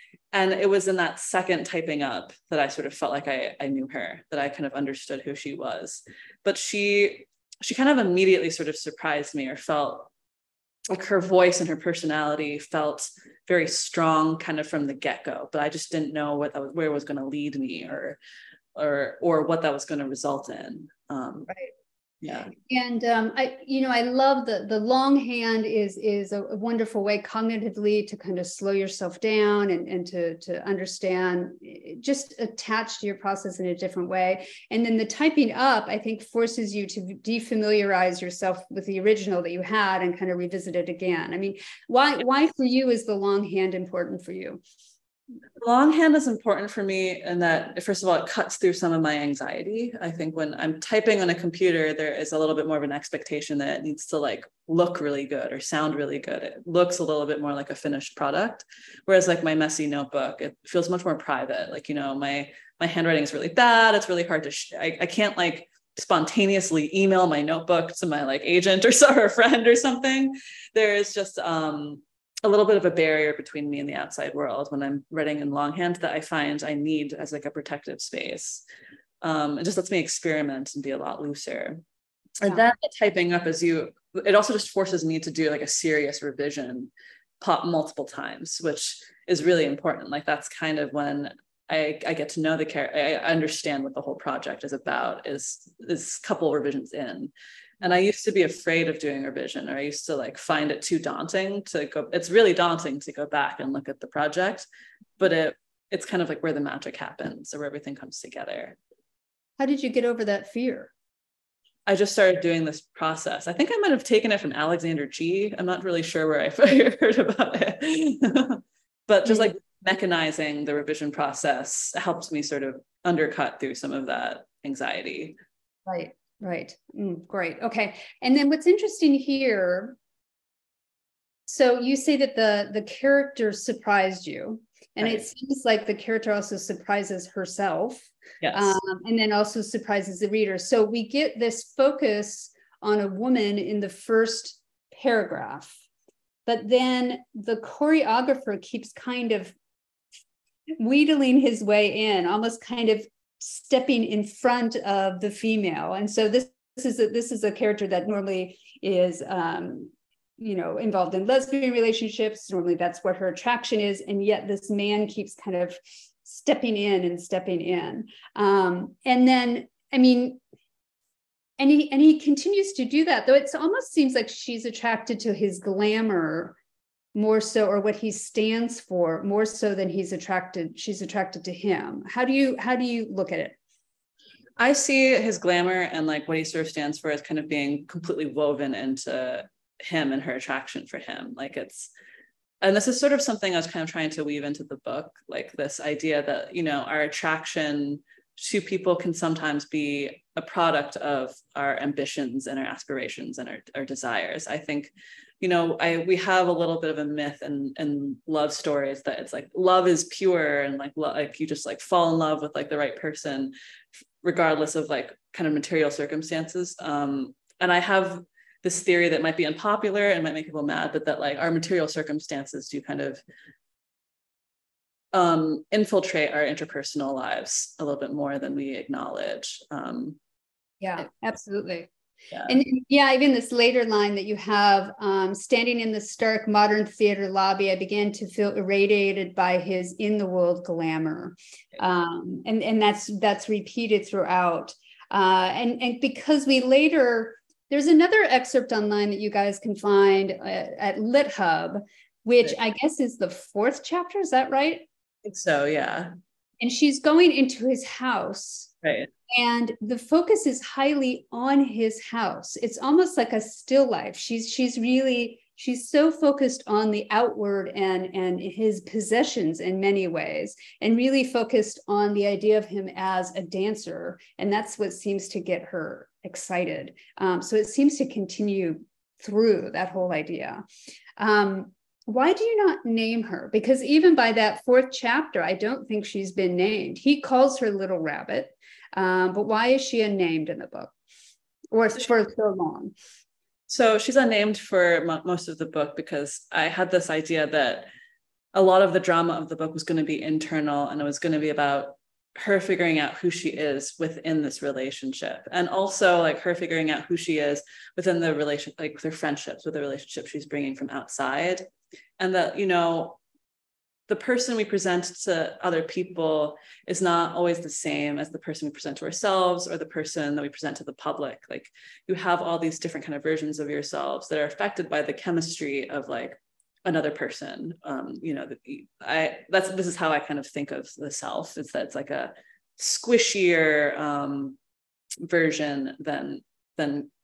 And it was in that second typing up that I sort of felt like I, I knew her, that I kind of understood who she was. But she she kind of immediately sort of surprised me or felt like her voice and her personality felt very strong kind of from the get-go but i just didn't know what that was, where it was going to lead me or or or what that was going to result in um, right yeah. And um, i you know i love the the long hand is is a, wonderful way cognitively to kind of slow yourself down and, and to to understand eh, just attach to your process in a different way. And then the typing up i think forces you to defamiliarize yourself with the original that you had and kind of revisit it again. I mean why why for you is the long hand important for you longhand is important for me in that first of all it cuts through some of my anxiety. I think when i'm typing on a computer there is a little bit more of an expectation that it needs to like look really good or sound really good. It looks a little bit more like a finished product whereas like my messy notebook it feels much more private. Like you know my my handwriting is really bad. It's really hard to sh- I, I can't like spontaneously email my notebook to my like agent or, so, or friend or something. There is just um a little bit of a barrier between me and the outside world when I'm writing in longhand that I find I need as like a protective space. Um, it just lets me experiment and be a lot looser. Yeah. And then the typing up as you, it also just forces me to do like a serious revision pop multiple times, which is really important. Like that's kind of when I, I get to know the character, I understand what the whole project is about is is couple revisions in. And I used to be afraid of doing revision, or I used to like find it too daunting to go. It's really daunting to go back and look at the project, but it it's kind of like where the magic happens or where everything comes together. How did you get over that fear? I just started doing this process. I think I might have taken it from Alexander Chee. I'm not really sure where I heard about it, but just like mechanizing the revision process helped me sort of undercut through some of that anxiety. Right. Right. Mm, great. Okay. And then what's interesting here, so you say that the the character surprised you, and right. it seems like the character also surprises herself. Yes. Um, and then also surprises the reader. So we get this focus on a woman in the first paragraph, but then the choreographer keeps kind of wheedling his way in, almost kind of stepping in front of the female. And so this, this is a, this is a character that normally is um, you know involved in lesbian relationships. Normally that's what her attraction is. And yet this man keeps kind of stepping in and stepping in. Um, and then i mean and he and he continues to do that though it almost seems like she's attracted to his glamour more so or what he stands for more so than he's attracted she's attracted to him. How do you how do you look at it? I see his glamour and like what he sort of stands for as kind of being completely woven into him and her attraction for him. Like it's and this is sort of something i was kind of trying to weave into the book like this idea that you know our attraction to people can sometimes be a product of our ambitions and our aspirations and our, our desires. I think you know i we have a little bit of a myth and and love stories that it's like love is pure and like lo- like you just like fall in love with like the right person regardless of like kind of material circumstances. Um and i have this theory that might be unpopular and might make people mad but that like our material circumstances do kind of um infiltrate our interpersonal lives a little bit more than we acknowledge. Um yeah absolutely yeah. And yeah, even this later line that you have um, standing in the stark modern theater lobby, I began to feel irradiated by his in the world glamour. Um, and, and that's that's repeated throughout. Uh, and, and because we later, there's another excerpt online that you guys can find uh, at LitHub, which I guess is the fourth chapter. Is that right? I think so, yeah. And she's going into his house. Right and the focus is highly on his house. It's almost like a still life. She's she's really she's so focused on the outward and and his possessions in many ways and really focused on the idea of him as a dancer. And that's what seems to get her excited. Um, so it seems to continue through that whole idea. Um, why do you not name her? Because even by that fourth chapter i don't think she's been named. He calls her little rabbit um, but why is she unnamed in the book or for so long? So she's unnamed for most of the book because I had this idea that a lot of the drama of the book was going to be internal and it was going to be about her figuring out who she is within this relationship and also like her figuring out who she is within the relation like her friendships with the relationship she's bringing from outside and that you know the person we present to other people is not always the same as the person we present to ourselves or the person that we present to the public. Like you have all these different kind of versions of yourselves that are affected by the chemistry of like another person. Um you know i that's this is how i kind of think of the self is that it's like a squishier um version than than